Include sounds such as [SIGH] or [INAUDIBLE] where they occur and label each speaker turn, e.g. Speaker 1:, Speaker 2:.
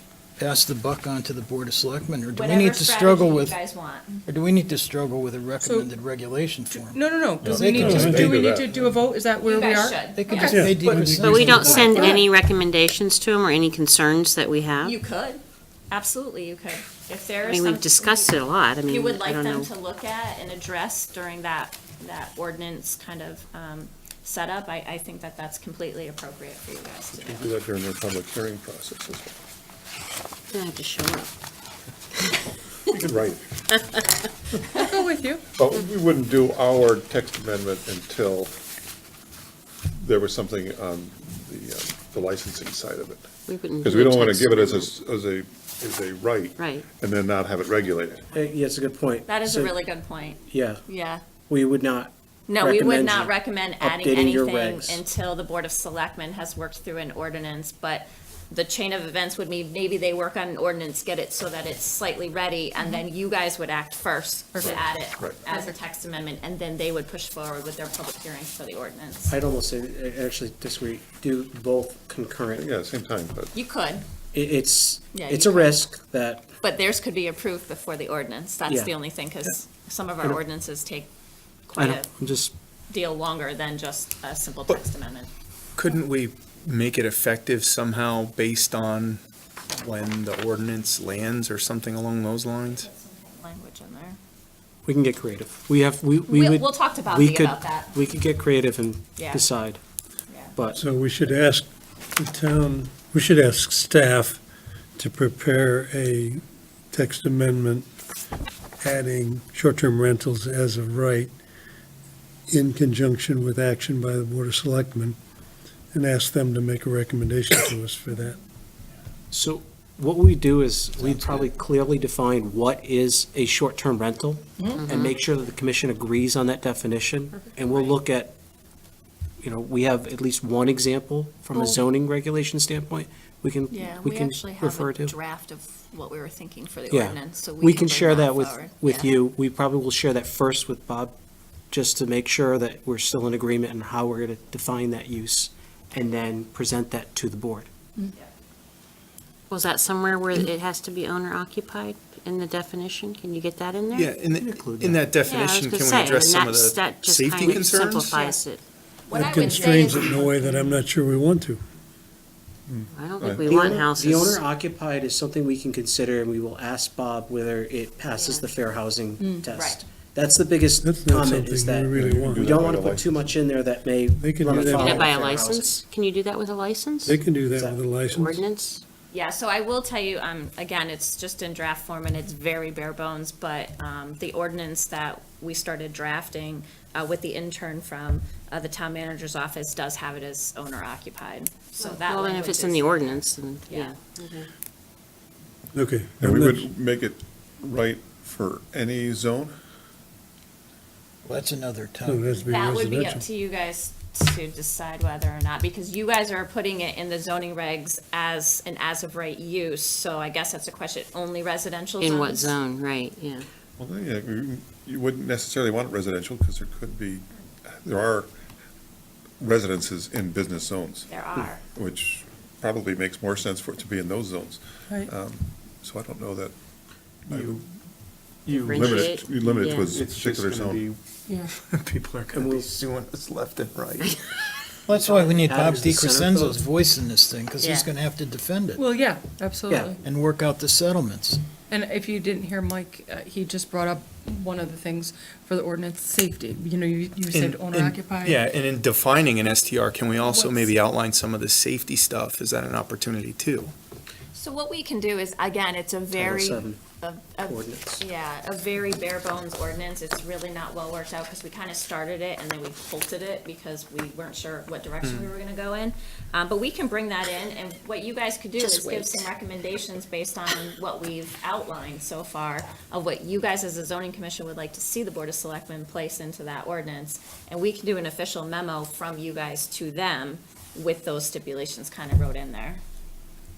Speaker 1: pass the buck on to the Board of Selectmen? Or do we
Speaker 2: Whatever
Speaker 1: need to struggle
Speaker 2: strategy
Speaker 1: with,
Speaker 2: You guys want.
Speaker 1: or do we need to struggle with a recommended regulation form?
Speaker 3: No, no, no, because
Speaker 1: they
Speaker 3: we need
Speaker 1: can
Speaker 3: to,
Speaker 1: just
Speaker 3: do
Speaker 4: do
Speaker 3: we need
Speaker 4: that.
Speaker 3: to do a vote, is that where
Speaker 2: You
Speaker 3: we
Speaker 2: guys
Speaker 3: are?
Speaker 2: should.
Speaker 1: They could
Speaker 2: yeah.
Speaker 1: just, they
Speaker 5: But we don't send
Speaker 3: Right.
Speaker 5: any recommendations to them or any concerns that we have?
Speaker 2: You could, absolutely, you could. If there
Speaker 5: I
Speaker 2: is
Speaker 5: mean, we've
Speaker 2: something
Speaker 5: discussed it a lot, I mean,
Speaker 2: You would
Speaker 5: I
Speaker 2: like
Speaker 5: don't
Speaker 2: them
Speaker 5: know.
Speaker 2: to look at and address during that, that ordinance kind of um, setup, I, I think that that's completely appropriate for you guys to do.
Speaker 4: Do that during their public hearing process as well.
Speaker 5: They have to show up.
Speaker 4: We could write,
Speaker 3: I'll go
Speaker 2: [LAUGHS]
Speaker 3: with you.
Speaker 4: but we wouldn't do our text amendment until there was something on the, uh, the licensing side of it.
Speaker 5: We wouldn't.
Speaker 4: Because
Speaker 5: do
Speaker 4: we
Speaker 5: a
Speaker 4: don't want to
Speaker 5: text
Speaker 4: give it as
Speaker 5: amendment.
Speaker 4: a, as a, as a right.
Speaker 5: Right.
Speaker 4: And then not have it regulated.
Speaker 6: Uh, Yeah, it's a good point.
Speaker 2: That is a
Speaker 6: So,
Speaker 2: really good point,
Speaker 6: Yeah,
Speaker 2: yeah.
Speaker 6: we would not,
Speaker 2: No, we would
Speaker 6: Recommend
Speaker 2: not
Speaker 6: you
Speaker 2: recommend adding
Speaker 6: updating your
Speaker 2: anything
Speaker 6: regs.
Speaker 2: until the Board of Selectmen has worked through an ordinance, but the chain of events would mean maybe they work on an ordinance, get it so that it's slightly ready, and then you guys would act first to add it
Speaker 4: Right.
Speaker 2: as a text amendment, and then they would push forward with their public hearings for the ordinance.
Speaker 6: I'd almost say, I actually disagree, do both concurrent.
Speaker 4: Yeah, same time, but
Speaker 2: You could,
Speaker 6: It- It's,
Speaker 2: Yeah,
Speaker 6: it's
Speaker 2: you
Speaker 6: a
Speaker 2: could.
Speaker 6: risk that,
Speaker 2: but theirs could be approved before the ordinance, that's
Speaker 6: Yeah.
Speaker 2: the only thing, because some of our
Speaker 6: don't-
Speaker 2: ordinances take
Speaker 6: I
Speaker 2: quite a
Speaker 6: don't, I'm just,
Speaker 2: deal longer than just a simple text amendment.
Speaker 7: Couldn't we make it effective somehow based on when the ordinance lands or something along those lines?
Speaker 2: Language in there.
Speaker 6: we can get creative. We have, we, we
Speaker 2: We'll,
Speaker 6: would,
Speaker 2: we'll talk to
Speaker 6: we
Speaker 2: Bobby
Speaker 6: could,
Speaker 2: about that,
Speaker 6: we could get creative and
Speaker 2: Yeah.
Speaker 6: decide.
Speaker 2: Yeah.
Speaker 6: But
Speaker 8: So we should ask the town, we should ask staff to prepare a text amendment adding short-term rentals as of right in conjunction with action by the Board of Selectmen, and ask them to make a recommendation to us for that.
Speaker 6: So what we do is we'd probably clearly define what is a short-term rental
Speaker 2: Mm-hmm.
Speaker 6: and make sure that the commission agrees on that definition. And we'll look at, you know, we have at least one example from a
Speaker 2: Well-
Speaker 6: zoning regulation standpoint we can,
Speaker 2: Yeah,
Speaker 6: we
Speaker 2: we
Speaker 6: can
Speaker 2: actually have
Speaker 6: refer
Speaker 2: a
Speaker 6: to.
Speaker 2: draft of what we were thinking for the
Speaker 6: Yeah.
Speaker 2: ordinance, so we.
Speaker 6: We can
Speaker 2: bring
Speaker 6: share that with,
Speaker 2: forward.
Speaker 6: with
Speaker 2: Yeah.
Speaker 6: you. We probably will share that first with Bob, just to make sure that we're still in agreement on how we're going to define that use and then present that to the board.
Speaker 5: Was that somewhere where it has to be owner occupied in the definition? Can you get that in there?
Speaker 7: Yeah, in, the-
Speaker 6: Include
Speaker 7: in that
Speaker 5: Yeah, I was
Speaker 7: definition,
Speaker 5: gonna
Speaker 7: can
Speaker 5: say,
Speaker 7: we address
Speaker 5: and
Speaker 7: some of
Speaker 5: that's-
Speaker 7: the
Speaker 5: that just
Speaker 7: safety
Speaker 5: kind of
Speaker 7: concerns?
Speaker 5: Simplifies it.
Speaker 2: What I
Speaker 8: That
Speaker 2: would say
Speaker 8: constrains
Speaker 2: is,
Speaker 8: it in a way that I'm not sure we want to.
Speaker 5: I don't think we
Speaker 6: The
Speaker 5: want
Speaker 6: owner-
Speaker 5: houses.
Speaker 6: The owner occupied is something we can consider, and we will ask Bob whether it passes
Speaker 2: Yeah. Mm.
Speaker 6: the fair housing
Speaker 2: Right.
Speaker 6: test. That's the biggest
Speaker 8: That's not
Speaker 6: comment, is that
Speaker 8: something we really want.
Speaker 6: we
Speaker 4: Do
Speaker 6: don't
Speaker 4: that
Speaker 6: want
Speaker 4: by
Speaker 6: to
Speaker 4: the
Speaker 6: put too much in there that may
Speaker 8: They can
Speaker 6: run
Speaker 8: do that
Speaker 6: afoul
Speaker 5: Can
Speaker 6: of
Speaker 5: it by a
Speaker 6: fair housing.
Speaker 5: license? Can you do that with a license?
Speaker 8: They can do that with a license.
Speaker 5: Ordinance?
Speaker 2: yeah, so I will tell you, um, again, it's just in draft form and it's very bare bones, but, um, the ordinance that we started drafting, uh, with the intern from, uh, the town manager's office does have it as owner occupied, so that
Speaker 5: Well,
Speaker 2: language
Speaker 5: then if it's in the
Speaker 2: is-
Speaker 5: ordinance, then, yeah.
Speaker 2: Yeah.
Speaker 8: Okay.
Speaker 4: and we would make it right for any zone.
Speaker 1: Well, That's another
Speaker 8: No, it
Speaker 1: topic.
Speaker 8: has to be
Speaker 2: That would be up
Speaker 8: residential.
Speaker 2: to you guys to decide whether or not, because you guys are putting it in the zoning regs as an as-of-right use, so I guess that's a question, only residential zones?
Speaker 5: In what zone, right, yeah.
Speaker 4: Well, then, yeah, you- you wouldn't necessarily want it residential because there could be, there are residences in business zones.
Speaker 2: There are.
Speaker 4: which probably makes more sense for it to be in those zones.
Speaker 3: Right.
Speaker 4: Um, So I don't know that, you
Speaker 7: You
Speaker 4: limit it, you limit it to a
Speaker 5: Differentiate,
Speaker 7: It's just
Speaker 4: particular
Speaker 7: gonna
Speaker 4: zone.
Speaker 7: be, [LAUGHS] people are gonna be suing us left and
Speaker 5: [LAUGHS]
Speaker 7: right.
Speaker 1: That's why we need
Speaker 6: That
Speaker 1: Bob
Speaker 6: is the center
Speaker 1: DiCrescenzo's
Speaker 6: vote.
Speaker 1: voice in this thing, because he's
Speaker 5: Yeah.
Speaker 1: going to have to defend it
Speaker 3: Well, yeah, absolutely.
Speaker 1: and work out the settlements.
Speaker 3: And if you didn't hear Mike, uh, he just brought up one of the things for the ordinance, safety. You know, you you said
Speaker 7: In-
Speaker 3: owner
Speaker 7: in-
Speaker 3: occupied.
Speaker 7: Yeah, and in defining an STR, can we also
Speaker 3: What's-
Speaker 7: maybe outline some of the safety stuff? Is that an opportunity too?
Speaker 2: So what we can do is, again, it's a very,
Speaker 6: Title VII
Speaker 2: a- a-
Speaker 6: ordinance.
Speaker 2: yeah, a very bare bones ordinance, it's really not well worked out, because we kind of started it and then we halted it because we weren't sure what
Speaker 5: Hmm.
Speaker 2: direction we were gonna go in. Um, but we can bring that in, and what you guys could do
Speaker 5: Just
Speaker 2: is give
Speaker 5: wait.
Speaker 2: some recommendations based on what we've outlined so far of what you guys as a zoning commission would like to see the Board of Selectmen place into that ordinance. And we can do an official memo from you guys to them with those stipulations kind of wrote in there.